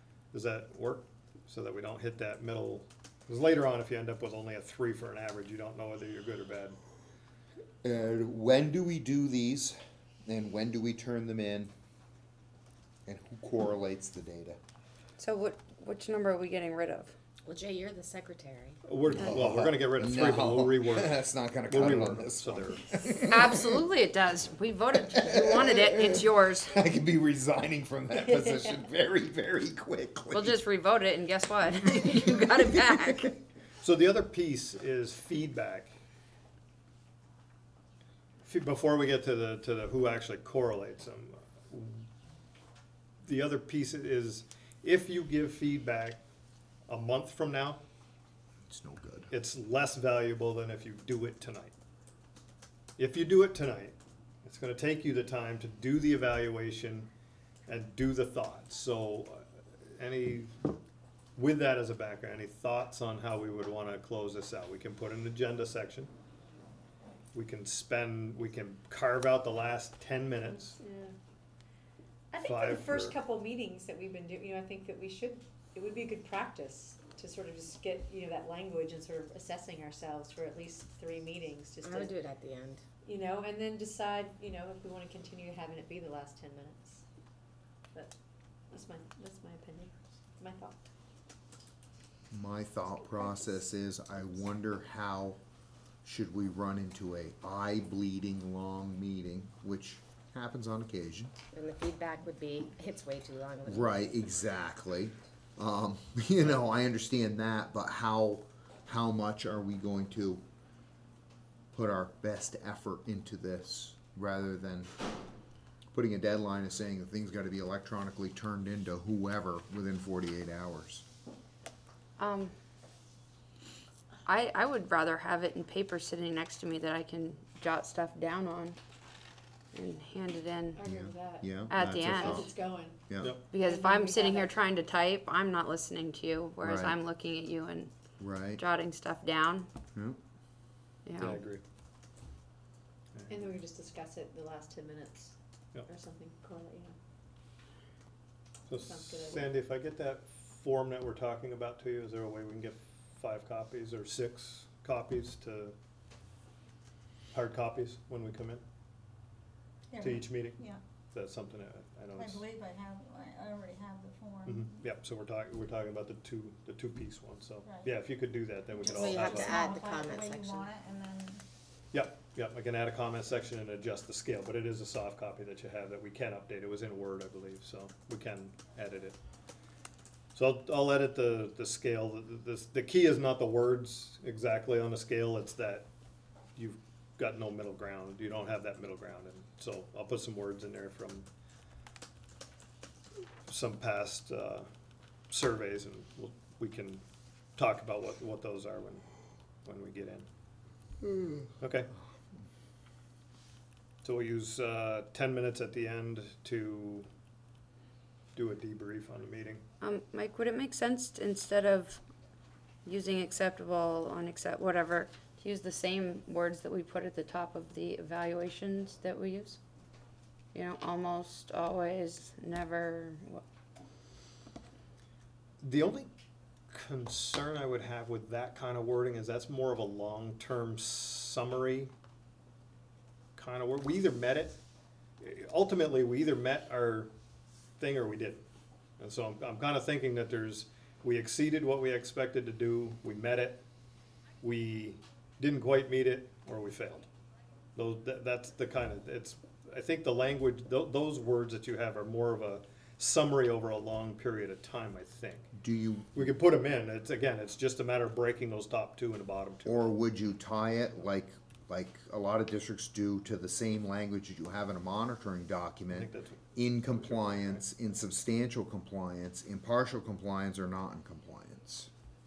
Does that work? So that we don't hit that middle, because later on, if you end up with only a three for an average, you don't know whether you're good or bad. And when do we do these? And when do we turn them in? And who correlates the data? So what, which number are we getting rid of? Well, Jay, you're the secretary. We're, well, we're gonna get rid of three, but we'll No, rework. That's not gonna We'll cut it on rework, this so one. there, Absolutely, it does. We voted. You wanted it. It's yours. I could be resigning from that position very, very quickly. We'll just revote it, and guess what? you got it back. so the other piece is feedback. Fe- Before we get to the, to the who actually correlates them, the other piece is, if you give feedback a month from now, It's no good. it's less valuable than if you do it tonight. If you do it tonight, it's gonna take you the time to do the evaluation and do the thoughts, so uh, any, with that as a background, any thoughts on how we would wanna close this out? We can put an agenda section. We can spend, we can carve out the last ten minutes. I think for the Five first or- couple meetings that we've been doing, you know, I think that we should, it would be a good practice to sort of just get, you know, that language and sort of assessing ourselves for at least three meetings, just I'm gonna to, do it at the end. you know, and then decide, you know, if we wanna continue having it be the last ten minutes. But that's my, that's my opinion, my thought. My thought process is, I wonder how should we run into a eye-bleeding long meeting, which happens on occasion. And the feedback would be, it's way too long. Right, exactly. Um, you know, I understand that, but how, how much are we going to put our best effort into this rather than putting a deadline and saying the thing's gotta be electronically turned into whoever within forty-eight hours? Um, I, I would rather have it in paper sitting next to me that I can jot stuff down on and hand it in. I agree with that. Yeah? At that's a the end. As thought. it's going, Yeah, Yep. Because if And then I'm we sitting have here it. trying to type, I'm not listening to you, whereas Right. I'm looking at you and right, jotting stuff down, yeah. you Yeah, I know. agree. and then we just discuss it the last ten minutes, or Yep. something, call it, So you know. Sounds good. Sandy, if I get that form that we're talking about to you, is there a way we can get five copies or six copies to, hard copies when we come in to Yeah, each meeting? yeah. That's something that I know I it's, believe I have, I already have the Mhm. form. yep, so we're talking, we're talking about the two, the two-piece one, so, Right. yeah, if you could do that, then we could Just all So you have have a. to add the modify it comment way you section. want it, And then, Yep, yep, I can add a comment section and adjust the scale, but it is a soft copy that you have that we can update, it was in Word, I believe, so we can edit it. So I'll, I'll edit the, the scale, The- the, the, the key is not the words exactly on the scale, it's that you've got no middle ground, you don't have that middle ground, and so I'll put some words in there from some past, uh, surveys, and we'll, we can talk about what, what those are when, when we get in. Okay. So we'll use uh, ten minutes at the end to do a debrief on the meeting. Um, Mike, would it make sense to- instead of using acceptable, unaccept, whatever, to use the same words that we put at the top of the evaluations that we use? You know, almost, always, never, wha- The only concern I would have with that kind of wording is that's more of a long-term summary kind of word. We either met it, ultimately, we either met our thing or we didn't. And so I'm, I'm kind of thinking that there's, we exceeded what we expected to do, we met it, we didn't quite meet it, or we failed. Those, that, that's the kind of, it's, I think the language, tho- those words that you have are more of a summary over a long period of time, I think. Do you, We could put them in, it's, again, it's just a matter of breaking those top two and the bottom two. Or would you tie it like, like a lot of districts do to the same language that you have in a monitoring I think document? that's- In compliance, in substantial compliance, in partial compliance, or not in compliance?